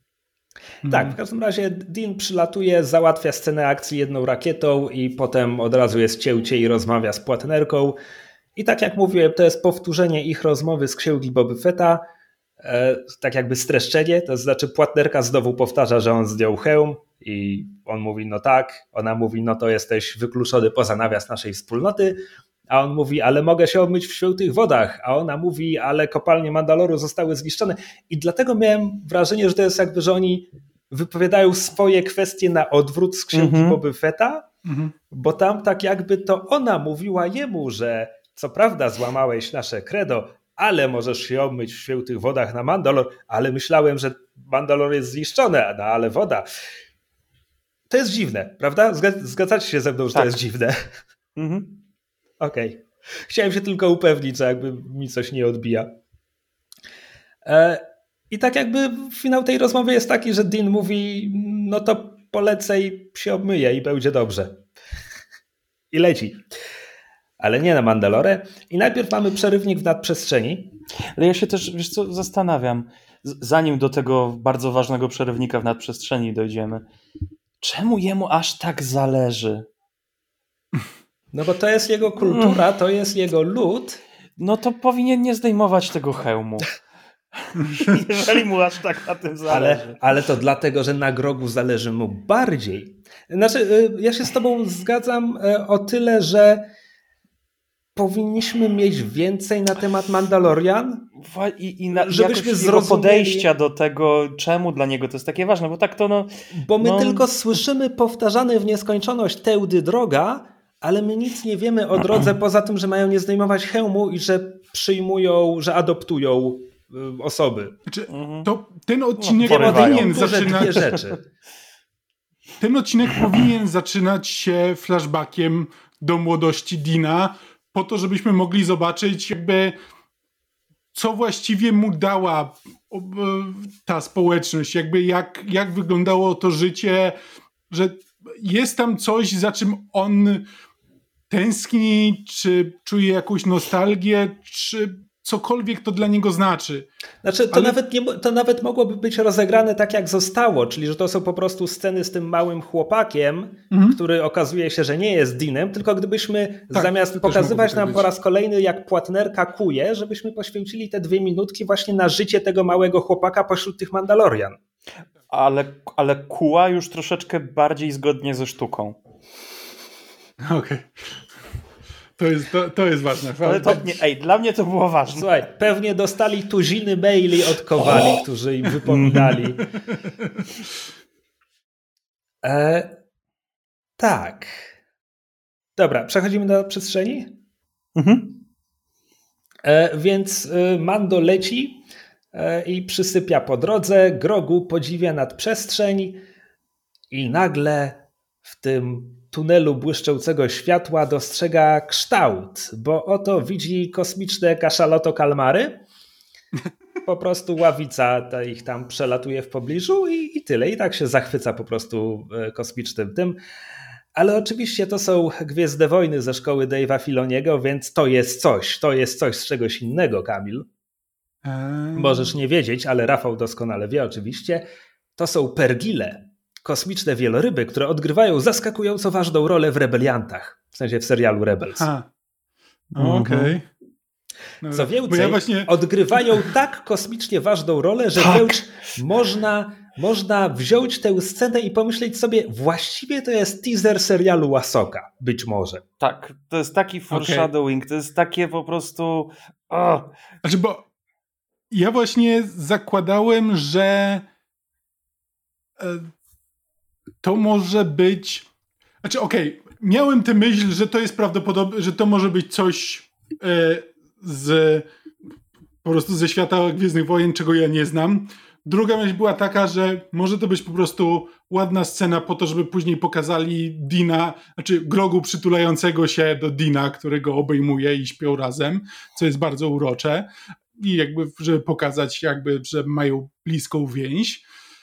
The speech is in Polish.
Tak, w każdym razie Dean przylatuje, załatwia scenę akcji jedną rakietą i potem od razu jest cięcie i rozmawia z płatnerką. I tak jak mówiłem, to jest powtórzenie ich rozmowy z księgi Boby Fetta, e, tak jakby streszczenie, to znaczy płatnerka znowu powtarza, że on zdjął hełm i on mówi no tak, ona mówi no to jesteś wykluczony poza nawias naszej wspólnoty, a on mówi, ale mogę się obmyć w świętych wodach, a ona mówi, ale kopalnie Mandaloru zostały zniszczone i dlatego miałem wrażenie, że to jest jakby, że oni wypowiadają swoje kwestie na odwrót z księgi mm -hmm. Boby Fetta, mm -hmm. bo tam tak jakby to ona mówiła jemu, że co prawda złamałeś nasze credo, ale możesz się obmyć w świętych wodach na Mandalor, ale myślałem, że Mandalor jest zniszczone, no ale woda. To jest dziwne, prawda? Zgadzacie się ze mną, że tak. to jest dziwne. Mhm. Okej. Okay. Chciałem się tylko upewnić, że jakby mi coś nie odbija. E, I tak jakby finał tej rozmowy jest taki, że Dean mówi, no to polecę i się obmyję i będzie dobrze. I leci. Ale nie na Mandalore. I najpierw mamy przerywnik w nadprzestrzeni. Ale ja się też, wiesz co, zastanawiam, zanim do tego bardzo ważnego przerywnika w nadprzestrzeni dojdziemy, czemu jemu aż tak zależy? No bo to jest jego kultura, to jest jego lud. No to powinien nie zdejmować tego hełmu. Jeżeli mu aż tak na tym zależy. Ale, ale to dlatego, że na grogu zależy mu bardziej. Znaczy, y, ja się z Tobą zgadzam y, o tyle, że powinniśmy mieć więcej na temat Mandalorian. I, i na, żebyśmy zrozumieli podejścia do tego, czemu dla niego to jest takie ważne, bo tak to no. Bo my no... tylko słyszymy powtarzane w nieskończoność teudy droga, ale my nic nie wiemy o drodze poza tym, że mają nie zdejmować hełmu i że przyjmują, że adoptują y, osoby. Znaczy, to ten odcinek no, powinien zaczynać. rzeczy. Ten odcinek powinien zaczynać się flashbackiem do młodości Dina, po to, żebyśmy mogli zobaczyć, jakby co właściwie mu dała ta społeczność, jakby jak, jak wyglądało to życie, że jest tam coś, za czym on tęskni, czy czuje jakąś nostalgię, czy cokolwiek to dla niego znaczy. Znaczy, to, Ale... nawet nie, to nawet mogłoby być rozegrane tak, jak zostało, czyli że to są po prostu sceny z tym małym chłopakiem, mhm. który okazuje się, że nie jest Dinem, tylko gdybyśmy tak, zamiast pokazywać nam po raz kolejny, jak płatnerka kuje, żebyśmy poświęcili te dwie minutki właśnie na życie tego małego chłopaka pośród tych Mandalorian. Ale, ale kuła już troszeczkę bardziej zgodnie ze sztuką. Okej. Okay. To jest, to, to jest ważne. Ale to, nie, ej, dla mnie to było ważne. Słuchaj, pewnie dostali tuziny maili od Kowali, oh. którzy im wypominali. E, tak. Dobra, przechodzimy do przestrzeni? Mhm. E, więc e, Mando leci e, i przysypia po drodze, Grogu podziwia nad przestrzeń i nagle w tym tunelu błyszczącego światła dostrzega kształt, bo oto widzi kosmiczne kaszaloto kalmary. Po prostu ławica ta ich tam przelatuje w pobliżu i, i tyle. I tak się zachwyca po prostu kosmicznym tym. Ale oczywiście to są Gwiezdne Wojny ze szkoły Dave'a Filoniego, więc to jest coś, to jest coś z czegoś innego, Kamil. Eee. Możesz nie wiedzieć, ale Rafał doskonale wie oczywiście. To są pergile, kosmiczne wieloryby, które odgrywają zaskakująco ważną rolę w Rebeliantach, w sensie w serialu Rebels. Okej. Okay. No, Co więcej, ja właśnie... odgrywają tak kosmicznie ważną rolę, że tak. można można wziąć tę scenę i pomyśleć sobie, właściwie to jest teaser serialu Łasoka, być może. Tak, to jest taki foreshadowing, okay. to jest takie po prostu... Oh. Znaczy, bo ja właśnie zakładałem, że e, to może być... Znaczy, okej, okay, miałem tę myśl, że to jest prawdopodobne, że to może być coś e, z po prostu ze świata Gwiezdnych Wojen, czego ja nie znam. Druga myśl była taka, że może to być po prostu ładna scena po to, żeby później pokazali Dina, znaczy Grogu przytulającego się do Dina, którego obejmuje i śpią razem, co jest bardzo urocze. I jakby, żeby pokazać jakby, że mają bliską więź.